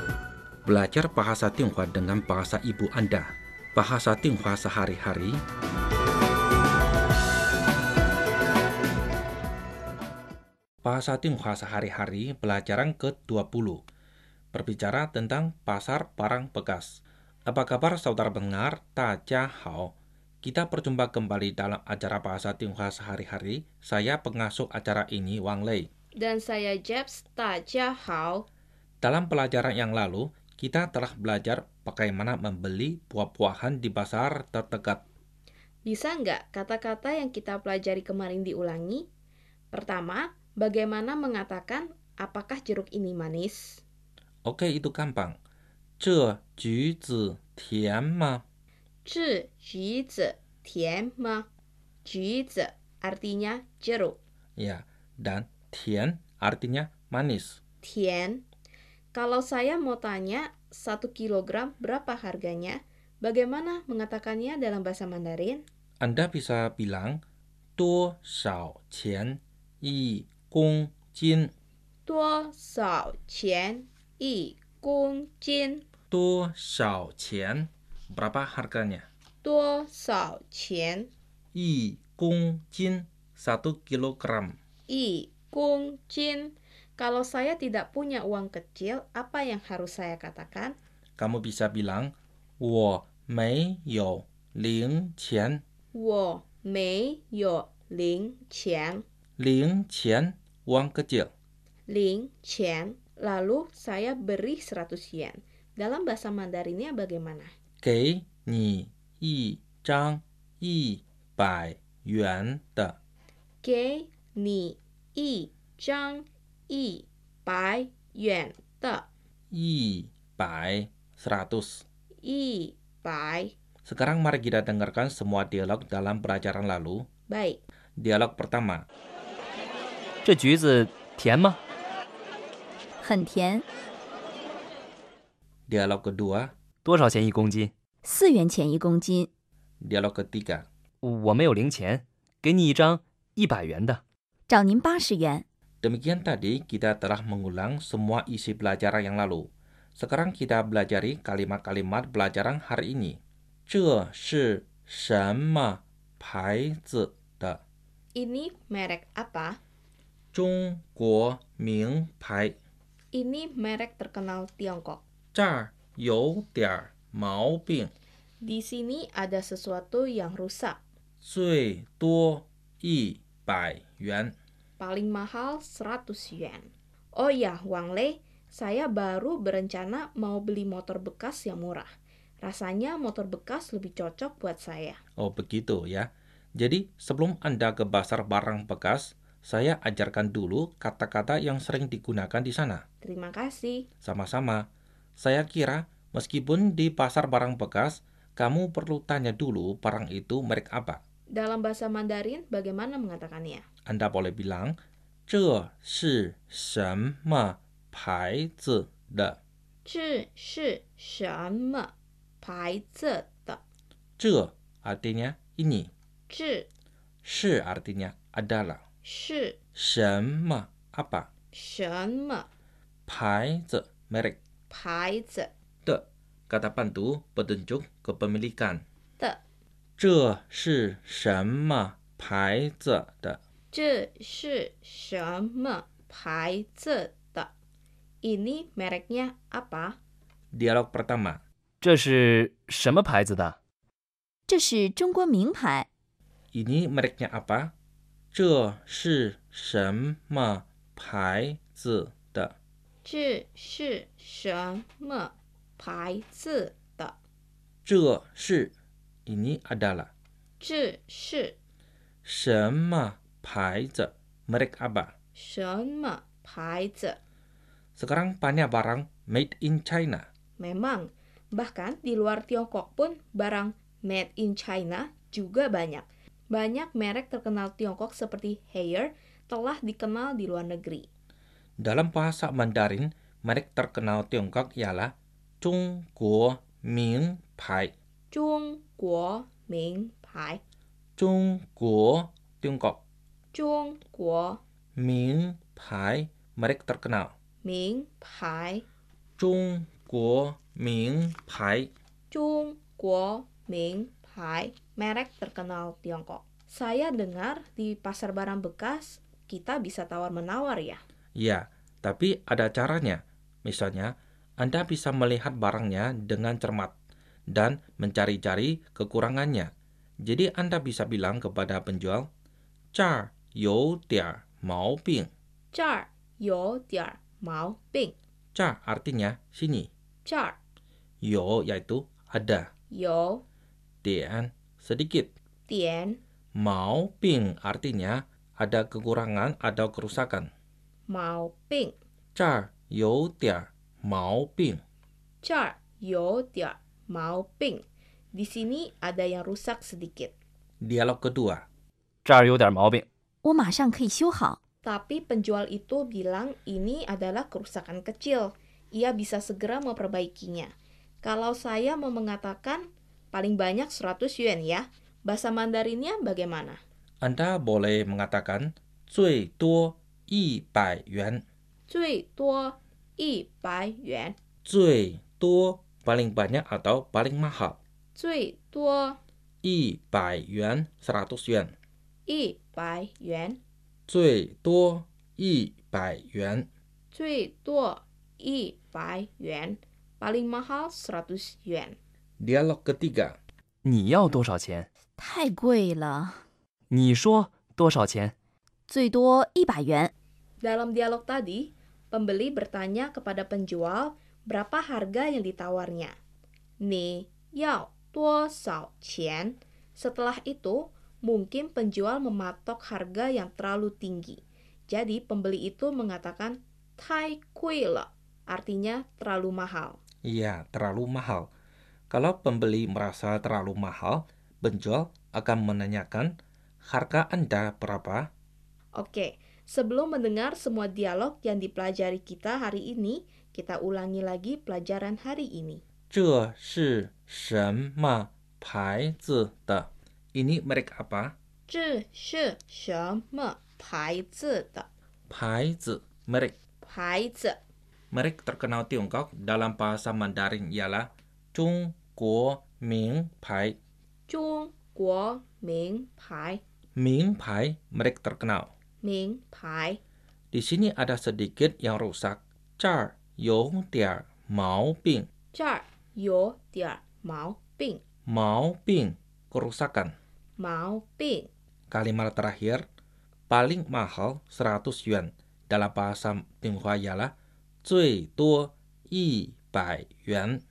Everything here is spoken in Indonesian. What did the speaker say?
Belajar bahasa Tionghoa dengan bahasa ibu Anda. Bahasa Tionghoa sehari-hari. 巴萨定华 sehari-hari pelajaran ke-20 Berbicara tentang pasar barang bekas Apa kabar saudara pendengar? Taja hao Kita berjumpa kembali dalam acara Bahasa Tionghoa sehari-hari Saya pengasuh acara ini Wang Lei Dan saya Jeps, 大家好。 Dalam pelajaran yang lalu, kita telah belajar bagaimana membeli buah-buahan di pasar terdekat Bisa nggak kata-kata yang kita pelajari kemarin diulangi? Pertama, bagaimana mengatakan apakah jeruk ini manis? Oke, itu gampang. 这橘子甜吗？这橘子甜吗？橘子 artinya jeruk, Ya, dan 甜 artinya manis. tian. Kalau saya mau tanya 1 kilogram berapa harganya, bagaimana mengatakannya dalam bahasa Mandarin? Anda bisa bilang 多少钱一公斤？多少钱一公斤？多少钱 berapa harganya? 多少钱一公斤 satu kilogram. i kung cin. Kalau saya tidak punya uang kecil, apa yang harus saya katakan? Kamu bisa bilang 我没有零钱。 Wo mei yo ling qian. 零钱 uang kecil. Ling qian. Lalu saya beri 100 yen. Dalam bahasa Mandarinnya bagaimana? 给你一张一百元的 Ge ni i zhang i bai yuan de 一百 seratus. i bai. Sekarang mari kita dengarkan semua dialog dalam pelajaran lalu. Baik. Dialog pertama, 这橘子甜吗？很甜， dialog kedua, 多少钱一公斤？四元钱一公斤。 dialog ketiga, 我没有零钱，给你一张一百元的。找您八十元。 Demikian tadi kita telah mengulang semua isi pelajaran yang lalu. Sekarang kita belajari kalimat-kalimat pelajaran hari ini. 这是什么牌子的 Ini merek apa? 中国名牌？ Ini merek terkenal Tiongkok. 这儿有点儿毛病， Di sini ada sesuatu yang rusak. 最多一百元。 paling mahal 100 yuan. Oh ya, Wang Lei, saya baru berencana mau beli motor bekas yang murah. Rasanya motor bekas lebih cocok buat saya. Oh begitu ya. Jadi sebelum Anda ke pasar barang bekas, saya ajarkan dulu kata-kata yang sering digunakan di sana. Terima kasih. Sama-sama. Saya kira meskipun di pasar barang bekas, kamu perlu tanya dulu barang itu merek apa. Dalam bahasa Mandarin, bagaimana mengatakannya? Anda boleh bilang, 这是什么牌子的？这是什么牌子的？这 artinya ini, 这是 artinya adalah, 是什么 apa, 什么牌子 merek 牌子的 kata bantu petunjuk kepemilikan. 的？这是什么牌子的？这是什么牌子的？Ini mereknya apa? Dialog pertama. 这是什么牌子的？这是中国名牌， Ini mereknya apa? 这是什么牌子的？这是什么牌子的？这是 ini adalah 这是什么牌子 merek apa? 什么牌子 Sekarang banyak barang made in China. ？Memang, bahkan di luar Tiongkok pun barang made in China juga banyak. Banyak merek terkenal Tiongkok seperti Haier telah dikenal di luar negeri. Dalam bahasa Mandarin, merek terkenal Tiongkok ialah 中国名牌。中国名牌，中国 Tiongkok 中国名牌merek terkenal. 名牌，中国名牌中国名牌merek terkenal Tiongkok. Saya dengar di pasar barang bekas kita bisa tawar-menawar ya. Ya, tapi ada caranya. Misalnya, Anda bisa melihat barangnya dengan cermat dan mencari-cari kekurangannya. Jadi Anda bisa bilang kepada penjual, "Char you dia mau ping." Char, yo, diar, mau, bing. Char artinya sini. Char, You yaitu ada. yo, Dian sedikit. tian, Mau ping artinya ada kekurangan atau kerusakan. mau, bing. Char you dia mau ping. Char, yo, diar, mau, bing. Di sini ada yang rusak sedikit, Dialog kedua. 这儿有点毛病，我马上可以修好。 tapi penjual itu bilang ini adalah kerusakan kecil. Ia bisa segera memperbaikinya. Kalau saya mau mengatakan paling banyak 100 yuan ya. Bahasa Mandarinnya bagaimana? Anda boleh mengatakan 最多一百元， Cui tuo i bai yuan. 最多 paling banyak atau paling mahal. Cui tuo 一百元 seratus yuan， i bai yuan. 最多一百元。 Cui tuo i bai yuan. Paling mahal 100 yuan. Dialog ketiga. 你要多少钱？太贵了，你说多少钱？最多一百元。 Dalam dialog tadi, pembeli bertanya kepada penjual berapa harga yang ditawarnya. Ni yao tuo sao qian. Setelah itu, mungkin penjual mematok harga yang terlalu tinggi. Jadi pembeli itu mengatakan tai kui le, artinya terlalu mahal. Iya, terlalu mahal. Kalau pembeli merasa terlalu mahal, penjual akan menanyakan harga Anda berapa. Oke, sebelum mendengar semua dialog yang dipelajari kita hari ini, kita ulangi lagi pelajaran hari ini. 这是什么牌子的？Ini merek apa? 这是什么牌子的 Pai merek 牌子？ merek terkenal Tiongkok dalam bahasa Mandarin ialah Zhongguo Ming Pai. 中国名牌， Ming Pai merek terkenal. 名牌。 Di sini ada sedikit yang rusak. Char you dia mao bing. 这儿有点儿毛病， Mao bing kerusakan. 毛病。 Kalimat terakhir paling mahal 100 yuan. Dalam bahasa Tionghoa ialah 最多100元.